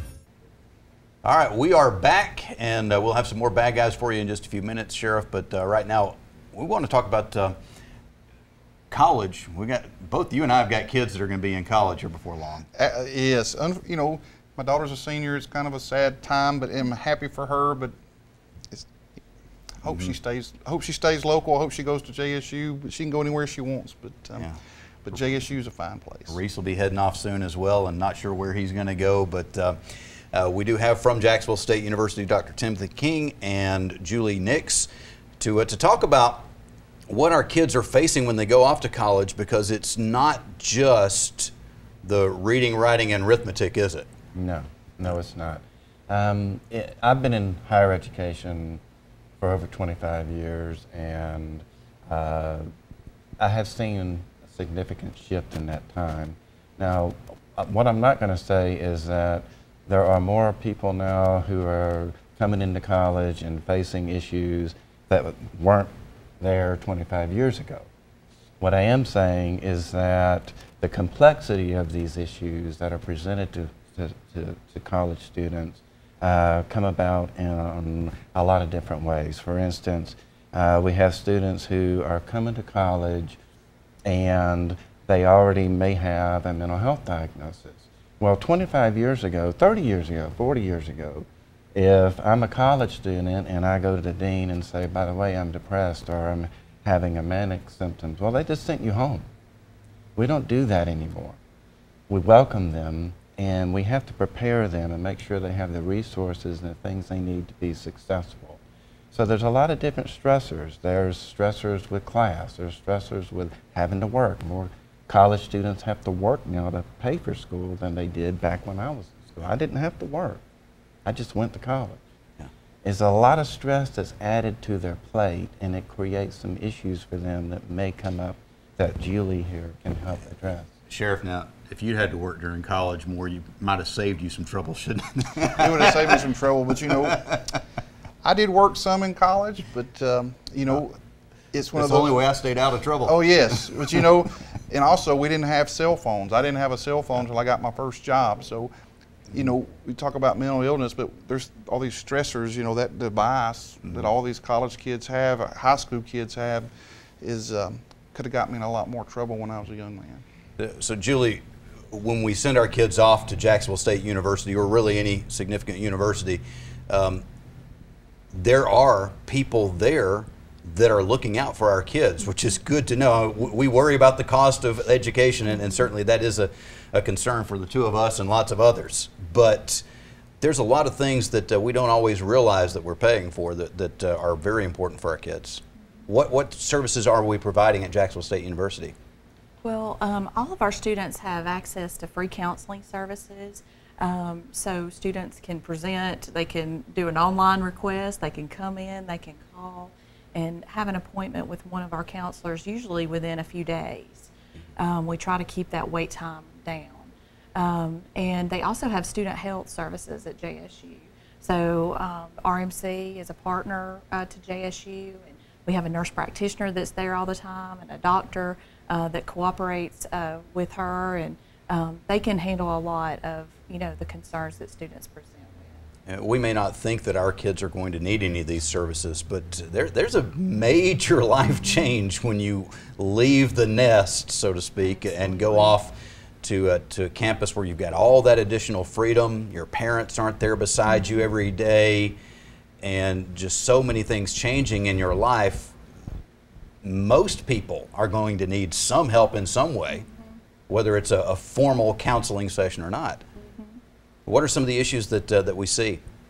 All right, we are back, and uh, we'll have some more bad guys for you in just a few minutes, Sheriff. But uh, right now, we want to talk about uh, college. We got both you and I have got kids that are going to be in college here before long. Uh, yes, un- you know, my daughter's a senior. It's kind of a sad time, but I'm happy for her. But it's, I hope Mm-hmm. she stays. I hope she stays local. I hope she goes to JSU. But she can go anywhere she wants. But um, Yeah. but JSU is a fine place. Reese will be heading off soon as well, and not sure where he's going to go. But uh, uh, we do have from Jacksonville State University Dr. Timothy King and Julie Nix to uh, to talk about what our kids are facing when they go off to college, because it's not just the reading, writing, and arithmetic, is it? No, no, it's not. Um, it, I've been in higher education for over 25 years, and uh, I have seen a significant shift in that time. Now, uh, what I'm not going to say is that there are more people now who are coming into college and facing issues that weren't there 25 years ago. What I am saying is that the complexity of these issues that are presented to, to, to, to college students uh, come about in a lot of different ways. For instance, uh, we have students who are coming to college and they already may have a mental health diagnosis. Well, 25 years ago, 30 years ago, 40 years ago, if I'm a college student and I go to the dean and say, by the way, I'm depressed or I'm having a manic symptoms, well, they just sent you home. We don't do that anymore. We welcome them and we have to prepare them and make sure they have the resources and the things they need to be successful. So there's a lot of different stressors. There's stressors with class. There's stressors with having to work. More college students have to work now to pay for school than they did back when I was in school. I didn't have to work. I just went to college. Yeah. There's a lot of stress that's added to their plate, and it creates some issues for them that may come up that Julie here can help address. Sheriff, now, if you'd had to work during college more, you might have saved you some trouble, shouldn't it? it would have saved me some trouble. But you know, I did work some in college, but um, you know, it's one That's of the only way I stayed out of trouble. Oh yes, but you know, and also we didn't have cell phones. I didn't have a cell phone until I got my first job. So, you know, we talk about mental illness, but there's all these stressors. You know, that device that all these college kids have, uh, high school kids have, is um, could have got me in a lot more trouble when I was a young man. Uh, So, Julie, when we send our kids off to Jacksonville State University or really any significant university, um, there are people there that are looking out for our kids, which is good to know. We worry about the cost of education, and, and certainly that is a, a concern for the two of us and lots of others. But there's a lot of things that uh, we don't always realize that we're paying for that, that uh, are very important for our kids. What, what services are we providing at Jacksonville State University? Well, um, all of our students have access to free counseling services. Um, so students can present, they can do an online request, they can come in, they can call and have an appointment with one of our counselors, usually within a few days. Um, we try to keep that wait time down. Um, and they also have student health services at JSU. So um, RMC is a partner uh, to JSU, and we have a nurse practitioner that's there all the time, and a doctor uh, that cooperates uh, with her, and um, they can handle a lot of you know the concerns that students present Uh, we may not think that our kids are going to need any of these services, but there, there's a major life change when you leave the nest, so to speak, and go off to a, to a campus where you've got all that additional freedom. Your parents aren't there beside you mm-hmm. every day, and just so many things changing in your life. Most people are going to need some help in some way, mm-hmm. whether it's a, a formal counseling session or not. What are some of the issues that, uh, that we see?